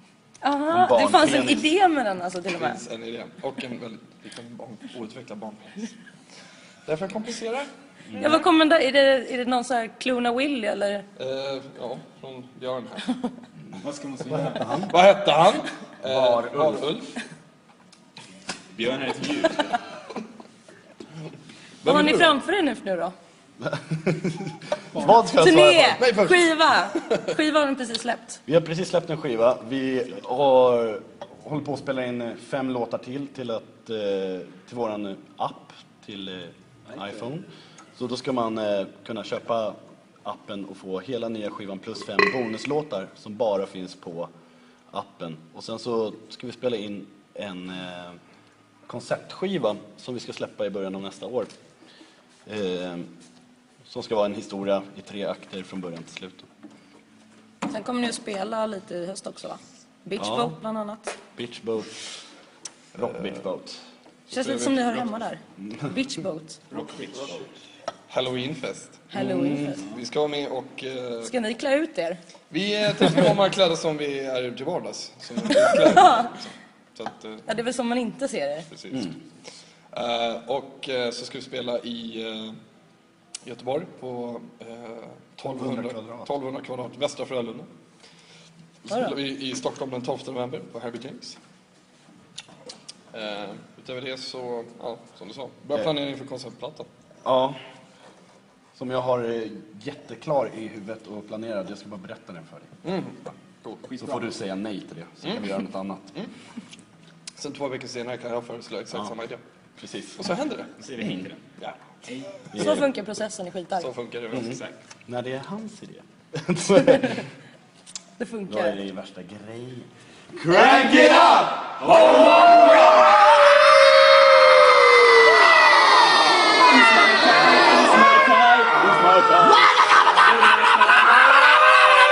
Aha, En det fanns en barnpenis. idé med den alltså till och Det med. finns en idé och en väldigt liten barn, outvecklad barnpenis. Därför jag kompenserar. Ja, vad kommer där? Är det, är det någon sån här Clona Willy eller? Eh, ja, från Göran här. Vad ska man säga? Vad hette han? Eh, Varulf. Varulf. Björn är ett djur. Vad har är ni du? framför er nu för nu då? Vad ska jag Turné! svara på? Nej, först. Skiva! Skiva har ni precis släppt. Vi har precis släppt en skiva. Vi har, håller på att spela in eh, fem låtar till till, att, eh, till våran app till eh, iPhone. Så då ska man eh, kunna köpa appen och få hela nya skivan plus fem bonuslåtar som bara finns på appen. Och sen så ska vi spela in en eh, konceptskiva som vi ska släppa i början av nästa år. Eh, som ska vara en historia i tre akter från början till slut. Sen kommer ni att spela lite i höst också va? Beach Ja. Boat bland annat. Beach boat. Rock beach boat. Känns lite som ni hör hemma där. Beach Boat. Halloweenfest. Halloweenfest. Vi ska vara med och... Eh, Ska ni klä ut er? vi eh, tänkte komma klädda som vi är till vardags. Som vi kläder. Så att, eh, Ja, det är väl som man inte ser er. precis. Eh, och eh, så ska vi spela i eh, Göteborg på eh, 1200, kvadrat. 1200 kvadrat, Västra Frölunda. Så spelar vi i Stockholm den 12 november på Herbie James. Eh, utöver det så, ja, som du sa, börja planera inför konceptplattan. Ja. Som jag har eh, jätteklar i huvudet och planerad. Jag ska bara berätta den för dig. Så får du säga nej till det, så kan vi göra något annat. Sen två veckor senare kan jag föreslå exakt samma idé. Precis. Och så händer det. Så är vi hängde den. Ja, Så funkar processen i så skitarg. funkar det. Exakt. När det är hans idé. så är Det då är det funkar. ju värsta grejen. Crank it up!